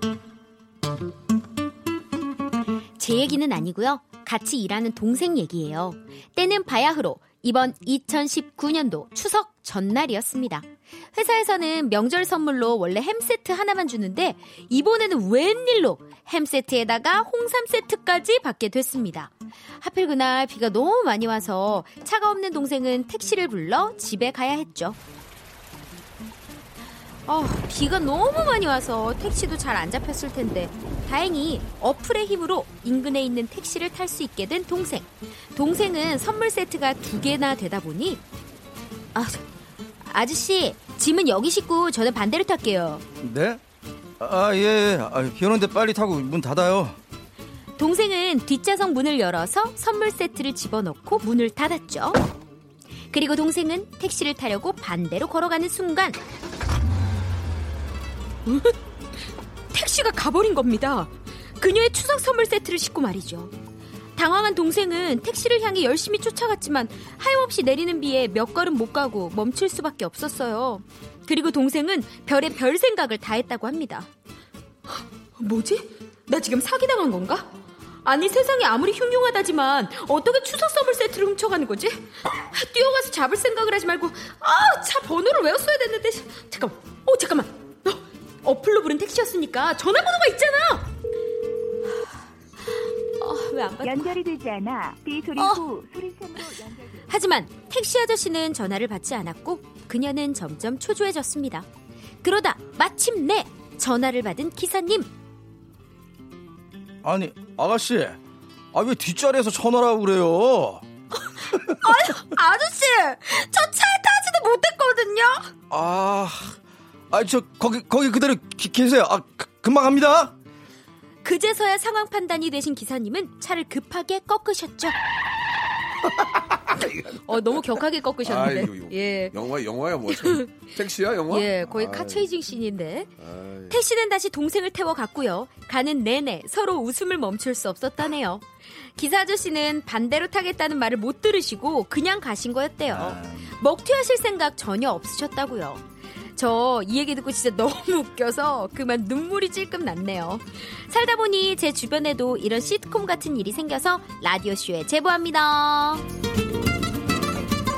제 얘기는 아니고요. 같이 일하는 동생 얘기예요. 때는 바야흐로 이번 2019년도 추석 전날이었습니다. 회사에서는 명절 선물로 원래 햄 세트 하나만 주는데 이번에는 웬일로 햄 세트에다가 홍삼 세트까지 받게 됐습니다. 하필 그날 비가 너무 많이 와서 차가 없는 동생은 택시를 불러 집에 가야 했죠. 아, 비가 너무 많이 와서 택시도 잘 안 잡혔을 텐데 다행히 어플의 힘으로 인근에 있는 택시를 탈 수 있게 된 동생. 동생은 선물 세트가 두 개나 되다 보니 아, 아저씨 짐은 여기 싣고 저는 반대로 탈게요. 네? 아, 예, 예. 아, 비 오는데 빨리 타고 문 닫아요. 동생은 뒷좌석 문을 열어서 선물 세트를 집어넣고 문을 닫았죠. 그리고 동생은 택시를 타려고 반대로 걸어가는 순간 으, 택시가 가버린 겁니다. 그녀의 추석 선물 세트를 싣고 말이죠. 당황한 동생은 택시를 향해 열심히 쫓아갔지만 하염없이 내리는 비에 몇 걸음 못 가고 멈출 수밖에 없었어요. 그리고 동생은 별의 별 생각을 다 했다고 합니다. 뭐지? 나 지금 사기당한 건가? 아니 세상이 아무리 흉흉하다지만 어떻게 추석 선물 세트를 훔쳐가는 거지? 뛰어가서 잡을 생각을 하지 말고 아 차 번호를 외웠어야 됐는데 잠깐만 어 잠깐만 어, 어플로 부른 택시였으니까 전화번호가 있잖아 아, 왜 안 받고 연결이 되지 않아 삐 소리 어. 후 소리샘으로 연결. 하지만 택시 아저씨는 전화를 받지 않았고 그녀는 점점 초조해졌습니다. 그러다 마침내 전화를 받은 기사님 아니 아가씨 아 왜 뒷자리에서 전화라고 그래요 아저씨 저 차에 타지도 못했거든요. 아, 아, 저, 거기, 거기 그대로 기- 계세요. 아, 그- 금방 갑니다. 그제서야 상황 판단이 되신 기사님은 차를 급하게 꺾으셨죠. 어 너무 격하게 꺾으셨는데. 아이고, 예. 영화 영화야 뭐 참. 택시야 영화? 예, 거의 아이, 카체이징 씬인데. 아이. 택시는 다시 동생을 태워 갔고요. 가는 내내 서로 웃음을 멈출 수 없었다네요. 기사 아저씨는 반대로 타겠다는 말을 못 들으시고 그냥 가신 거였대요. 먹튀하실 생각 전혀 없으셨다고요. 저 이 얘기 듣고 진짜 너무 웃겨서 그만 눈물이 찔끔 났네요. 살다 보니 제 주변에도 이런 시트콤 같은 일이 생겨서 라디오쇼에 제보합니다.